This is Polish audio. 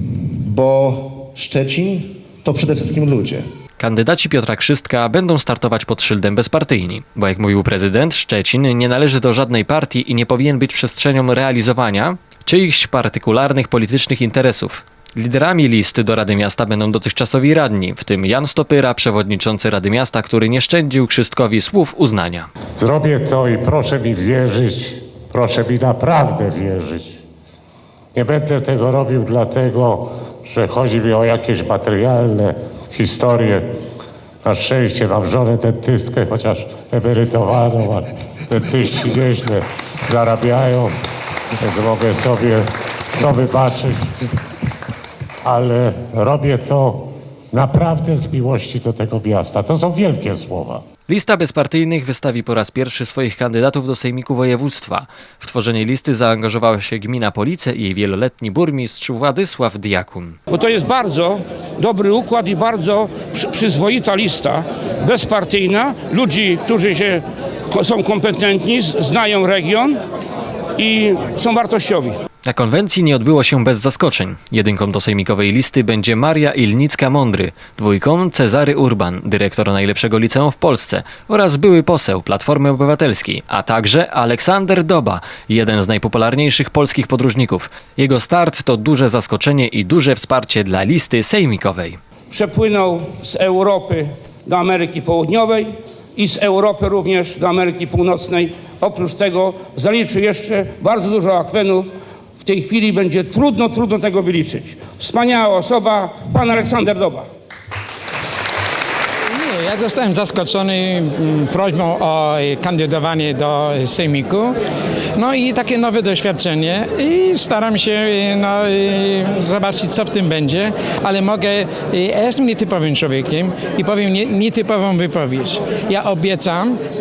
bo Szczecin to przede wszystkim ludzie. Kandydaci Piotra Krzystka będą startować pod szyldem bezpartyjni, bo jak mówił prezydent, Szczecin nie należy do żadnej partii i nie powinien być przestrzenią realizowania czyichś partykularnych politycznych interesów. Liderami listy do Rady Miasta będą dotychczasowi radni, w tym Jan Stopyra, przewodniczący Rady Miasta, który nie szczędził Krzystkowi słów uznania. Zrobię to i proszę mi wierzyć, proszę mi naprawdę wierzyć. Nie będę tego robił dlatego, że chodzi mi o jakieś materialne historie. Na szczęście mam żonę dentystkę, chociaż emerytowaną, a dentyści nieźle zarabiają, więc mogę sobie to wybaczyć. Ale robię to naprawdę z miłości do tego miasta. To są wielkie słowa. Lista bezpartyjnych wystawi po raz pierwszy swoich kandydatów do Sejmiku Województwa. W tworzenie listy zaangażowała się gmina Police i jej wieloletni burmistrz Władysław Diakun. bo to jest bardzo dobry układ i bardzo przy, przyzwoita lista, bezpartyjna, ludzi, którzy się, są kompetentni, znają region i są wartościowi. Na konwencji nie odbyło się bez zaskoczeń. Jedynką do sejmikowej listy będzie Maria Ilnicka-Mądry, dwójką Cezary Urban, dyrektor najlepszego liceum w Polsce oraz były poseł Platformy Obywatelskiej, a także Aleksander Doba, jeden z najpopularniejszych polskich podróżników. Jego start to duże zaskoczenie i duże wsparcie dla listy sejmikowej. Przepłynął z Europy do Ameryki Południowej i z Europy również do Ameryki Północnej. Oprócz tego zaliczył jeszcze bardzo dużo akwenów. Tej chwili będzie trudno, trudno tego wyliczyć. Wspaniała osoba, pan Aleksander Doba. Nie, ja zostałem zaskoczony mm, prośbą o kandydowanie do sejmiku. No i takie nowe doświadczenie i staram się e, no, e, zobaczyć, co w tym będzie, ale mogę, e, ja jestem nietypowym człowiekiem i powiem nie, nietypową wypowiedź. Ja obiecam,